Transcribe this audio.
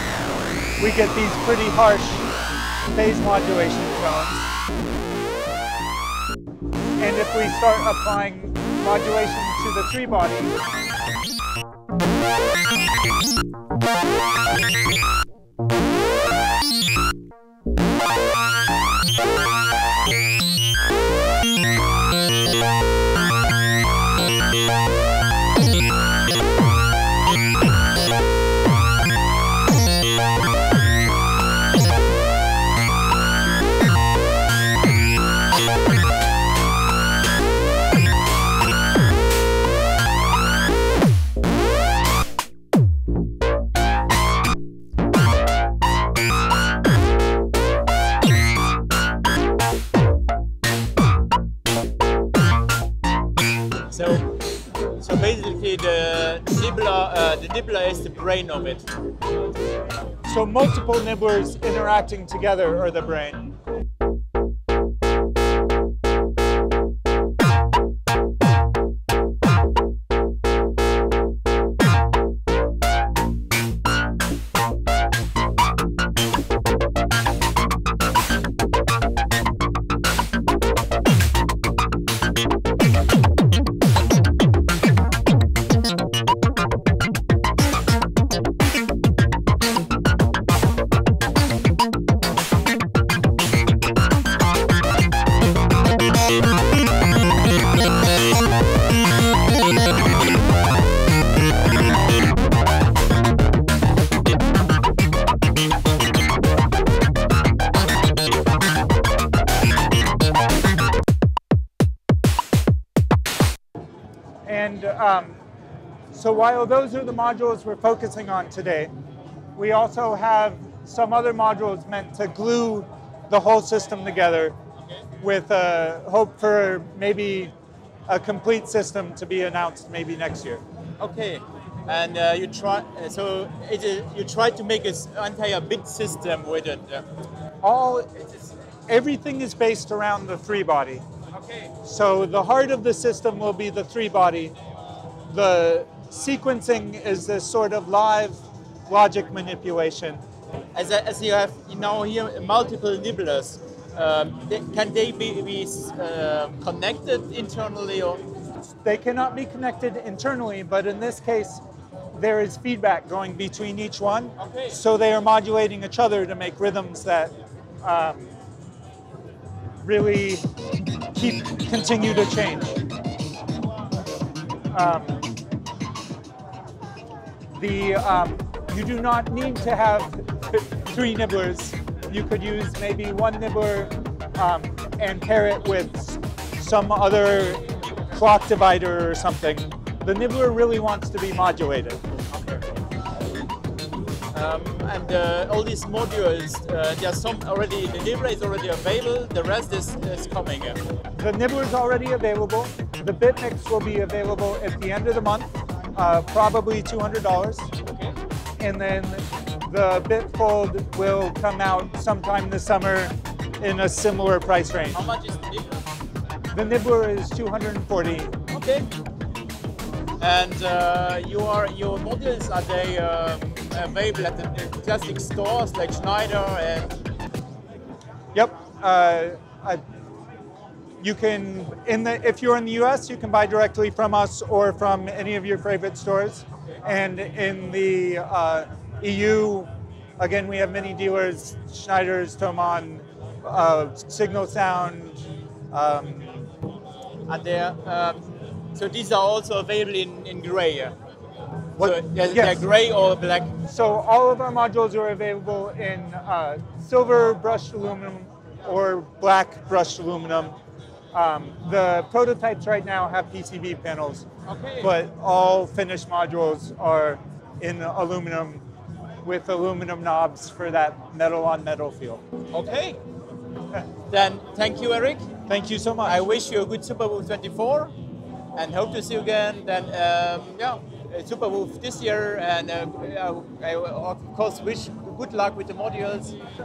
we get these pretty harsh phase modulation tones. And if we start applying modulation to the three body, So, so basically the nibbler, uh, the nibbler is the brain of it. so multiple nibblers interacting together are the brain. So while those are the modules we're focusing on today, we also have some other modules meant to glue the whole system together with a hope for maybe a complete system to be announced maybe next year. Okay, and uh, you try. So it you try to make an entire big system with it. All, everything is based around the three body. okay. So the heart of the system will be the three body. The sequencing is this sort of live logic manipulation. As, a, as you have now here multiple nibblers, um, they, can they be, be uh, connected internally or? They cannot be connected internally, but in this case, there is feedback going between each one. Okay. So they are modulating each other to make rhythms that um, really keep continue to change. Um, the um, you do not need to have three nibblers. You could use maybe one nibbler um, and pair it with some other clock divider or something. The nibbler really wants to be modulated. Um, and uh, all these modules, uh, there are some already, the nibbler is already available, the rest is, is coming. The nibbler is already available. The bit mix will be available at the end of the month, uh, probably $200. Okay. And then the bit fold will come out sometime this summer in a similar price range. How much is the nibbler? The nibbler is 240. Okay. And uh, your your modules are they um, available at the the classic stores like Schneider and Yep. Uh, I, you can in the if you're in the U.S. you can buy directly from us or from any of your favorite stores, and in the uh, EU, again we have many dealers: Schneider's, Thomann, uh, Signal Sound. Um, And they're, um, so these are also available in, in gray. What- So yes. they're gray or black. So all of our modules are available in uh, silver brushed aluminum or black brushed aluminum. Um, the prototypes right now have PCB panels, Okay. but all finished modules are in aluminum with aluminum knobs for that metal on metal feel. Okay. then thank you, Eric. Thank you so much. I wish you a good Super Booth 24 and hope to see you again. Then, um, yeah, Super Booth this year. And uh, I, I, of course, wish good luck with the modules.